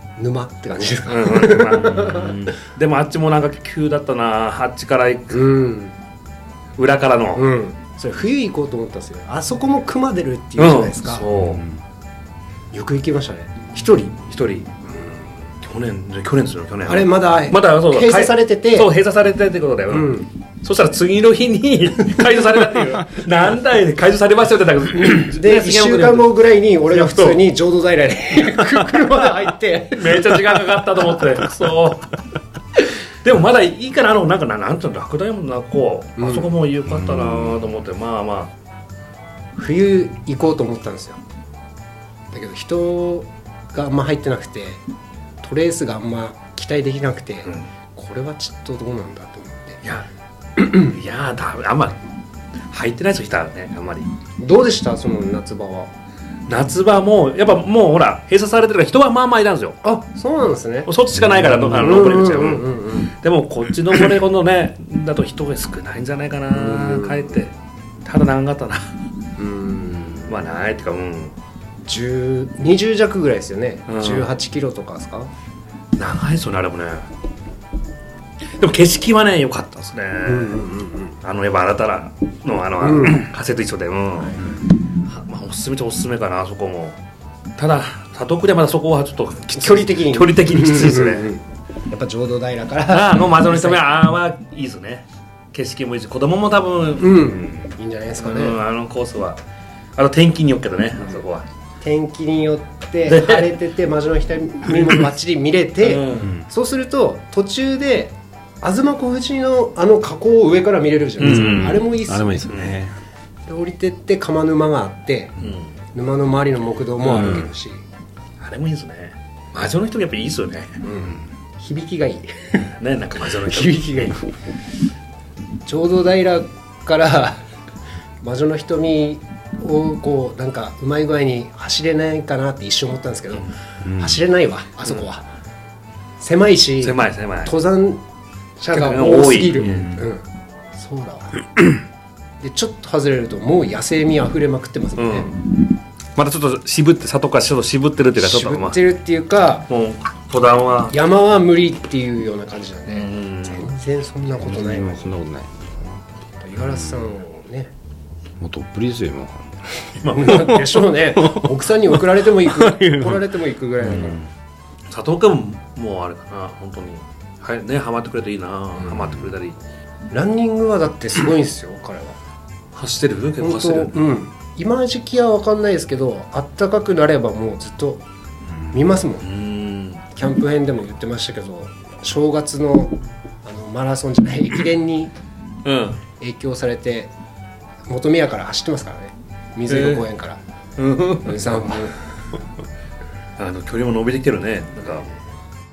沼って感じですかうんまあでもあっちもなんか急だったなあっちから行くうん裏からの、うんそれ冬行こうと思ったんですよあそこも熊出るっていうじゃないですか、そうよく行きましたね一人一人去年去年ですよ去年あれまだまたそうそう閉鎖されててそう閉鎖されてってことだよ、うんそしたら次の日に解除されたって いうなんだよ解除されましたよってなんかでね1週間後ぐらいに俺が普通に浄土在来に 車で入ってめっちゃ時間かかったと思ってそうでもまだいいからあのなんかななんていうの落第もなこう、うんあそこもよかったなと思って、まあまあ冬行こうと思ったんですよだけど人があんま入ってなくてトレースがあんま期待できなくて、んこれはちょっとどうなんだと思って いやいやだあんま入ってない人いたねあんまりどうでしたその夏場は夏場もやっぱもうほら閉鎖されてるから人はまあまあいたんですよあそうなんですねそっちしかないからのあのうん登れ口うはんうんうんでもこっちの登れこのねだと人が少ないんじゃないかうなん帰ってただ長かったなうん まあないっていうかうん10 20弱ぐらいですよね、うん18キロとかですか長いですよねあれもねでも景色はね良かったですね、うんあのやっぱあなたらのあの、うんカセット一緒でうん、はまあ、おすすめとおすすめかなあそこもただ他徳でまだそこはちょっときつい距離的に距離的にきついですね、うんうんうんやっぱ浄土平から ああの魔女の人目ああはいいですね景色もいいし子供も多分、うん、うんいいんじゃないですかね、うんあのコースはあの天気によっけどね、あそこは天気によって晴れてて魔女の瞳もバッチリ見れて、うんそうすると途中で東小淵のあの河口を上から見れるじゃないですか、うんあれもいいっすあれもいいねですよねで降りてって釜沼があってうん沼の周りの木道も歩けるし、あれもいいですね魔女の人もやっぱいいですよね響きがいいねなんか魔女の人響きがいい浄土平から 魔女の瞳をこうなんかうまい具合に走れないかなって一瞬思ったんですけど、走れないわあそこは、狭いし狭い狭い登山者が多すぎる、多ういんうそうだわでちょっと外れるともう野生味あふれまくってますうもんね、んまたちょっと渋って里からちょっと渋ってるっていうかちょっと渋まってるっていうかあもう登山は山は無理っていうような感じだうね、ん全然そんなことないわそんなことない五十嵐さんをねもうどっぷりですよ今でしょうね 奥さんに送られても 行く怒られても行くぐらいだから、里君もうあれかな本当にはいねハマってくれていいなハマってくれたりランニングはだってすごいんですよ彼は走ってる結構本走ってる当うん今の時期は分かんないですけどあったかくなればもうずっと見ますもんうんキャンプ編でも言ってましたけど正月のあのマラソンじゃ ない駅伝にうん影響されて本宮から走ってますからね水色公園から、うん散歩あの距離も伸びてきてるねなんか